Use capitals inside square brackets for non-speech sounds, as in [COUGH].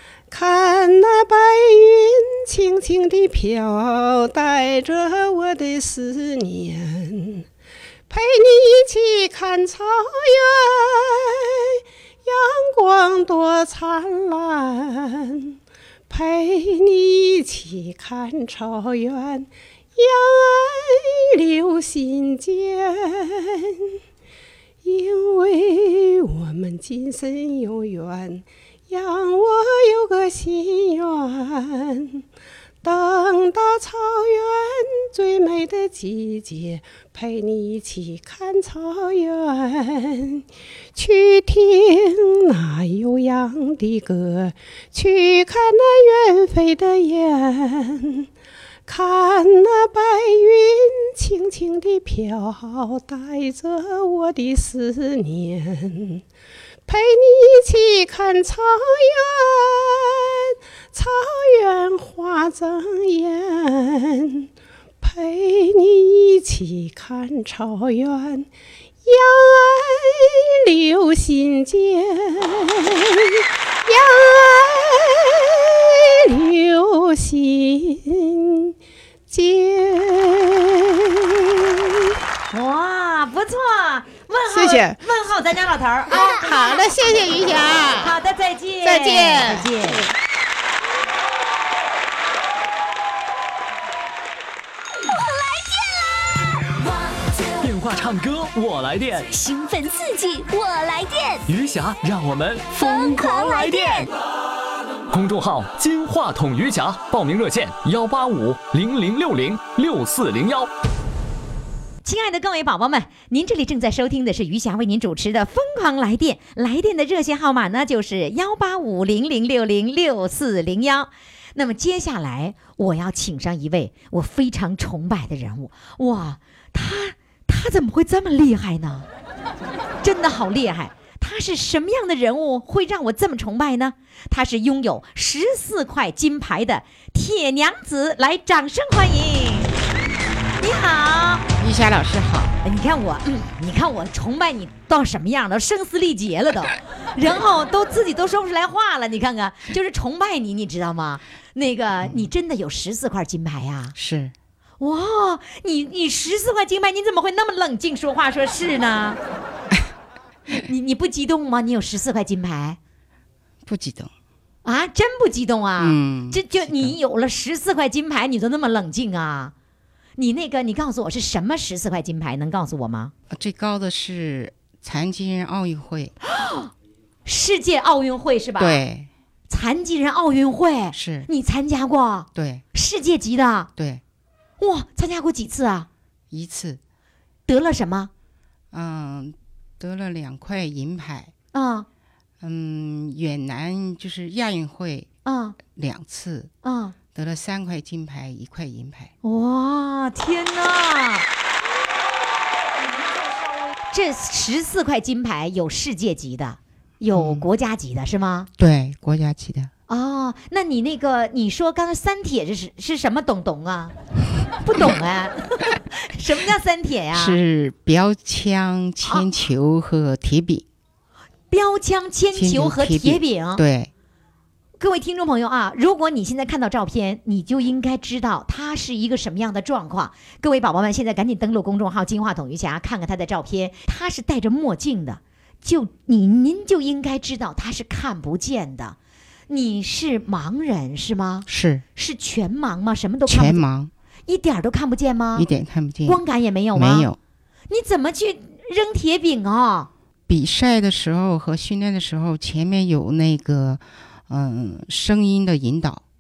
看那白云轻轻地飘，带着我的思念，陪你一起看草原，阳光多灿烂。陪你一起看草原，让爱留心间。因为我们今生有缘，让我有个心愿，等到草原最美的季节，陪你一起看草原，去听那悠扬的歌，去看那远飞的雁。看那白云轻轻地飘，带着我的思念，陪你一起看草原，草原花争艳，陪你一起看草原，让爱留心间，让爱留心间。哇，不错，问号，谢谢哎问号，咱家老头儿啊，好的，谢谢于霞。好的，再见，再见再见。电话唱歌我来电，兴奋刺激，我来电！余霞让我们疯狂来电！公众号“金话筒余霞”，报名热线：幺八五零零六零六四零幺。亲爱的各位宝宝们，您这里正在收听的是余霞为您主持的《疯狂来电》，来电的热线号码呢就是幺八五零零六零六四零幺。那么接下来我要请上一位我非常崇拜的人物，哇，他他怎么会这么厉害呢？真的好厉害！他是什么样的人物会让我这么崇拜呢？他是拥有十四块金牌的铁娘子，来，掌声欢迎！你好，玉霞老师好，你看 [CLEARS THROAT] 我，嗯你看我崇拜你到什么样了？声嘶力竭了都，然后都自己都说不出来话了。你看看，就是崇拜你，你知道吗？那个，你真的有十四块金牌呀、嗯是哇，你你十四块金牌，你怎么会那么冷静说话说是呢？ [LAUGHS] 你你不激动吗？你有十四块金牌不激动，啊？真不激动啊？嗯这就你有了十四块金牌，你都那么冷静啊？你那个，你告诉我是什么十四块金牌？能告诉我吗？啊最高的是残疾人奥运会，世界奥运会是吧？，对，残疾人奥运会，是，你参加过对世界级的？对，哇，参加过几次啊？一次，得了什么？嗯， [LAUGHS] 得了两块银牌，啊嗯，远南就是亚运会啊两次啊！得了三块金牌，一块银牌，哇，天哪！这十四块金牌有世界级的，嗯有国家级的，是吗？对，国家级的，哦，那你那个你说刚才三铁是是是什么懂懂啊？不懂 [LAUGHS] 啊？什么叫三铁呀、啊是标枪、铅球和铁饼，标枪、铅铅球球和铁铁饼饼。对，各位听众朋友啊，如果你现在看到照片，你就应该知道它是一个什么样的状况。各位宝宝们，现在赶紧登录公众号“金话筒余霞”，看看她的照片。她是戴着墨镜的，就你您就应该知道她是看不见的。你是盲人是吗？是是全盲吗？什么都看全不见，盲，一点儿都看不见吗？一点看不见，光感也没有吗？没。有。你怎么去扔铁饼啊？比赛的时候和训练的时候，前面有那个，嗯，声音的引导，